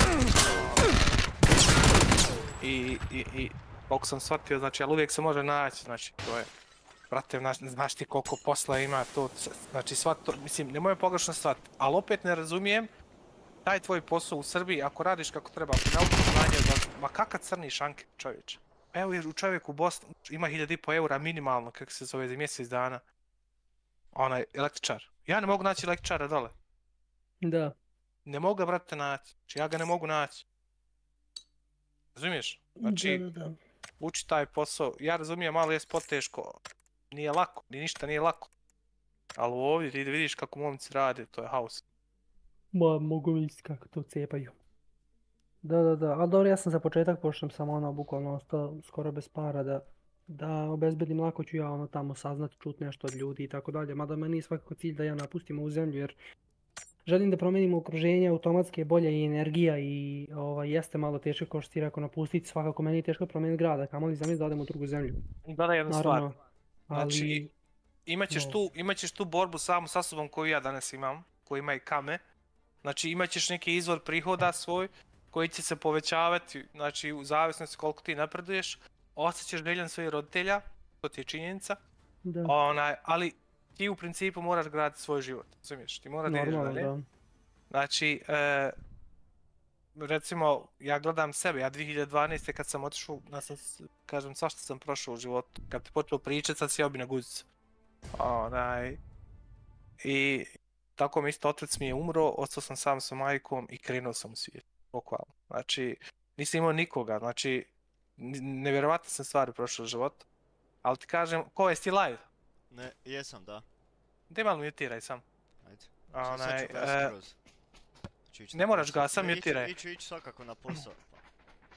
I, i, i, koliko sam shvatio, znači, ali uvijek se može naći, znači, to je, brate, znaš, ti koliko posla ima to, znači, svat to, mislim, nemoj pogrešno shvat, ali opet ne razumijem, taj tvoj posao u Srbiji, ako radiš kako treba, ako naučiš znanje, ma kakav crni šanke, čovječe. Pa Evo jer u čovjek u Bosni ima 1000 eura minimalno, kako se zove, za mjesec dana. Onaj, električar. Ja ne mogu naći električara dole. Da. Ne mogu ga, brate, naći. Znači, ja ga ne mogu naći. Razumiješ? Znači, Da, da, da. uči taj posao. Ja razumijem, malo je poteško. Nije lako, ni ništa nije lako. Ali ovdje ti vidiš kako momci rade, to je haos. Ma, mogu misliti kako to cepaju. Da, da, da, ali dobro, ja sam za početak, pošto sam samo ono, bukvalno ostao skoro bez para, da, da obezbedim lako ću ja ono tamo saznati, čut nešto od ljudi i tako dalje, mada meni je svakako cilj da ja napustim ovu zemlju, jer želim da promijenim okruženje, automatski je bolja i energija i ovaj, jeste malo teško kao što ti rekao napustiti, svakako meni je teško promijeniti grada, kamoli zamisli da odem u drugu zemlju. Gledaj jednu stvar. Naravno, ali... Znači, imaćeš no. tu, imaćeš tu borbu samu sa sobom koju ja danas imam, koji ima i kame. Znači imaćeš neki izvor prihoda svoj koji će se povećavati, znači u zavisnosti koliko ti napreduješ, osjećaš željan svojih roditelja, to ti je činjenica, Da. onaj, ali ti u principu moraš graditi svoj život, razumiješ, ti moraš da ideš Normalno, dalje. da. Znači, e, recimo, ja gledam sebe, ja 2012. kad sam otišao, ja sam, s- kažem, svašta sam prošao u životu. Kad ti počeo pričat, sad si obi na guzicu. Onaj, I tako mi isto otac mi je umro, ostao sam sam sa majkom i krenuo sam u svijet. Bukvalno. Znači, nisam imao nikoga, znači, n- nevjerovatne sam stvari prošao u životu. Ali ti kažem, ko je ti live? Ne, jesam, da. Daj malo mutiraj sam. Ajde. Sad Onaj, e, ne moraš ga, sam mutiraj. Iću, iću svakako na posao.